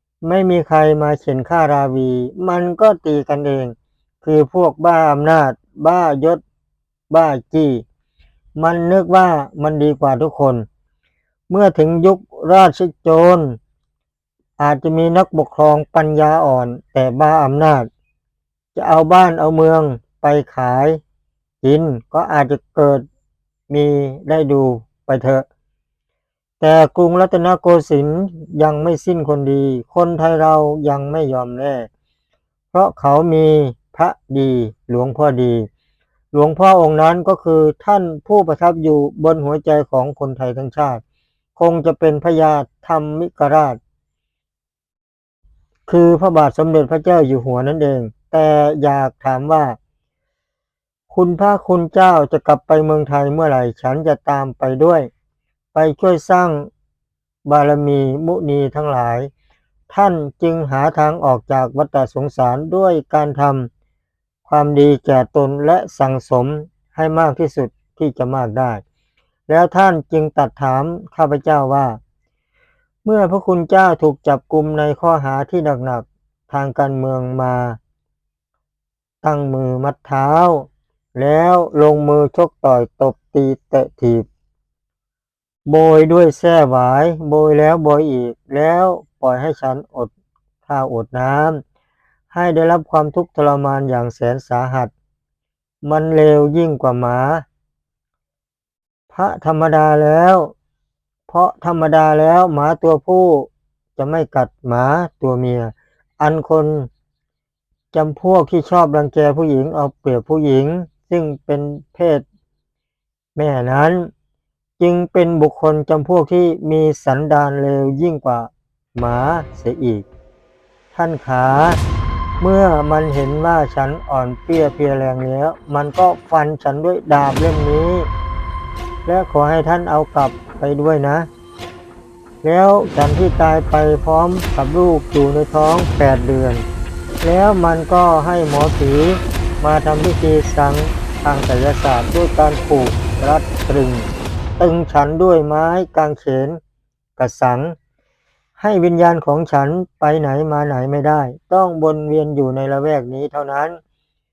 ไม่มีใครมาเข็นฆ่าราวี มันก็ตีกันเอง คือพวกบ้าอำนาจ บ้ายศ บ้าจี้ มันนึกว่ามันดีกว่าทุกคน เมื่อถึงยุคราชโจร อาจจะมีนักปกครองปัญญาอ่อน แต่บ้าอำนาจ จะเอาบ้านเอาเมืองไปขายกินก็อาจจะเกิดมีได้ดูไปเถอะ แต่กรุงรัตนโกสินทร์ยังไม่สิ้นคนดี คนไทยเรายังไม่ยอมแน่เพราะเขามีพระดีหลวงพ่อดี หลวงพ่อองค์นั้นก็คือท่านผู้ประทับอยู่บนหัวใจของคนไทยทั้งชาติ คงจะเป็นพญาธรรมิกราช คือพระบาทสมเด็จพระเจ้าอยู่หัวนั่นเอง แต่อยากถามว่า คุณพระคุณเจ้าจะกลับไปเมืองไทยเมื่อไหร่ ฉันจะตามไปด้วย ช่วยสร้างบารมีมุนีทั้งหลาย ท่านจึงหาทางออกจากวัฏสงสารด้วยการทำความดีแก่ตนและสั่งสมให้มากที่สุดที่จะมากได้ แล้วท่านจึงตัดถามข้าพเจ้าว่า เมื่อพระคุณเจ้าถูกจับกลุมในข้อหาที่หนักๆทางการเมืองมา ตั้งมือมัดเท้า แล้วลงมือชกต่อยตบตีเตะถีบ โบยด้วยแส้หวาย โบยแล้วโบยอีก แล้วปล่อยให้ฉันอดข้าวอดน้ำให้ได้รับความทุกข์ทรมานอย่างแสนสาหัส มันเลวยิ่งกว่าหมา พระธรรมดาแล้ว เพราะธรรมดาแล้วหมาตัวผู้จะไม่กัดหมาตัวเมีย อันคนจำพวกที่ชอบรังแกผู้หญิงเอาเปรียบผู้หญิง ซึ่งเป็นเพศแม่นั้น จึงเป็นบุคคลจำพวกที่มีสันดานเลวยิ่งกว่าหมาเสียอีก ท่านขา เมื่อมันเห็นว่าฉันอ่อนเปี้ยเพียแรงแล้ว มันก็ฟันฉันด้วยดาบเล่มนี้ และขอให้ท่านเอากลับไปด้วยนะ แล้วฉันที่ตายไปพร้อมกับลูกอยู่ในท้องแปดเดือน แล้วมันก็ให้หมอผีมาทำพิธีสังทางไสยศาสตร์ด้วยการผูกรัดตรึง ตึงฉันด้วยไม้กางเขนกระสัง ให้วิญญาณของฉันไปไหนมาไหนไม่ได้ ต้องวนเวียนอยู่ในละแวกนี้เท่านั้น